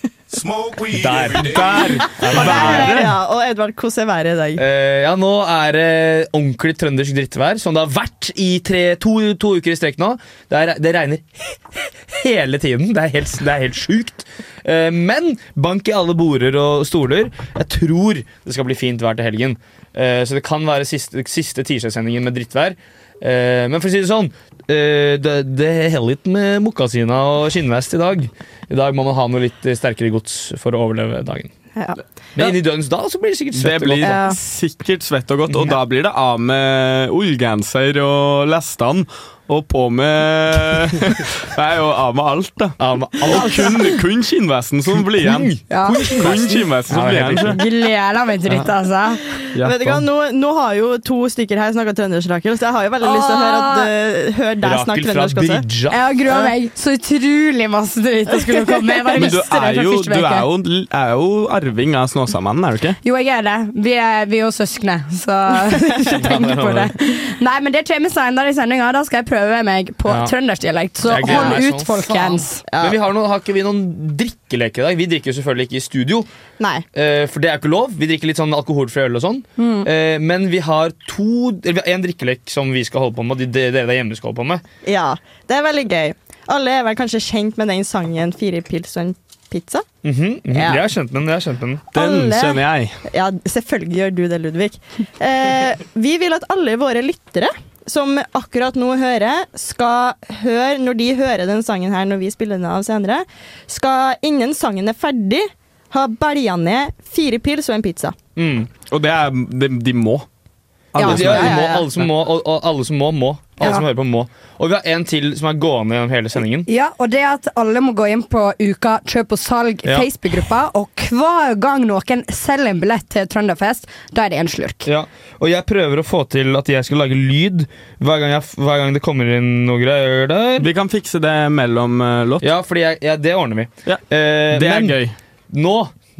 Smoke weed Der. every day. Der! Ja, Været! ja, og Edvard, hvordan er været i dag? Eh, ja, nå er det ordentlig trøndersk drittvær, som det har vært i tre, to, to uker i strekk nå. Det, er, det regner hele tiden. Det er helt, det er helt sjukt. Eh, men bank i alle border og stoler. Jeg tror det skal bli fint vær til helgen. Eh, så det kan være siste, siste tirsdagssendingen med drittvær. Eh, men for å si det sånn, eh, det, det heller litt med mokkasina og skinnvest i dag. I dag må man ha noe litt sterkere gods for å overleve dagen. Ja. Men inni dødens dal så blir det sikkert Det søtt. og blir godt, da. Ja. sikkert svett og godt, og da blir det av med ullgenser og lestene. Og på med Nei, og av med alt, da. Ja, men alt Og kun, kun skinnvesten som blir igjen. Hm. Ja. Kun skinnvesten Ja, det som er blir igjen. helt så. gleder meg til dette, altså. Vet du hva, nå, nå har jo to stykker her snakka trøndersk, Rakel, så jeg har jo veldig lyst til å høre, at, eh, høre deg snakke Rakel fra trøndersk også. Didja. Jeg har grua meg så utrolig masse til dette skulle komme. Jeg bare Men du visste det er fra jo, første du er veke. jo, er jo arving av Snåsamannen, er du ikke? Jo, jeg er det. Vi er, vi er jo søskne, så ikke tenk på det. Nei, men det kommer senere i sendinga. Da skal jeg prøve meg på Ja. trønderdialekt. Så Jeg gleder hold meg ut, sånn. folkens. Men vi har, noen, har ikke vi noen drikkeleke i dag? Vi drikker jo selvfølgelig ikke i studio, Nei. eh, for det er ikke lov. Vi drikker litt sånn alkoholfri øl og sånn. Mm. Eh, men vi har to Eller vi har én drikkelek som vi skal holde på med, og de, de, dere der hjemme skal holde på med. Ja. Det er veldig gøy. Alle er vel kanskje kjent med den sangen 'Fire pils og en pizza'? Mhm, mhm. Ja. Jeg har kjent den. Jeg har kjent den. Den Alle- kjenner jeg. Ja, selvfølgelig gjør du det, Ludvig. Eh, vi vil at alle våre lyttere som akkurat nå hører, skal høre når de hører den sangen her når vi spiller den av senere, skal innen sangen er ferdig, ha belja ned fire pils og en pizza. Mm. Altså, Og det er De, de må. Alle, Ja, som, Altså, ja, ja, Må, ja. alle som må, og, og alle som må, må. Alle Ja. som hører på, må. Og vi har en til som er gående gjennom hele sendingen. Ja, og det at alle må gå inn på Uka kjøp og salg Ja. Facebook-gruppa, og hver gang noen selger en billett til Trønderfest, da er det en slurk. Ja, og jeg prøver å få til at jeg skal lage lyd hver gang, jeg, hver gang det kommer inn noe greier der. Vi kan fikse det mellom eh, låt. Ja, fordi jeg, ja, det ordner vi. Ja. Eh, Det er men gøy. nå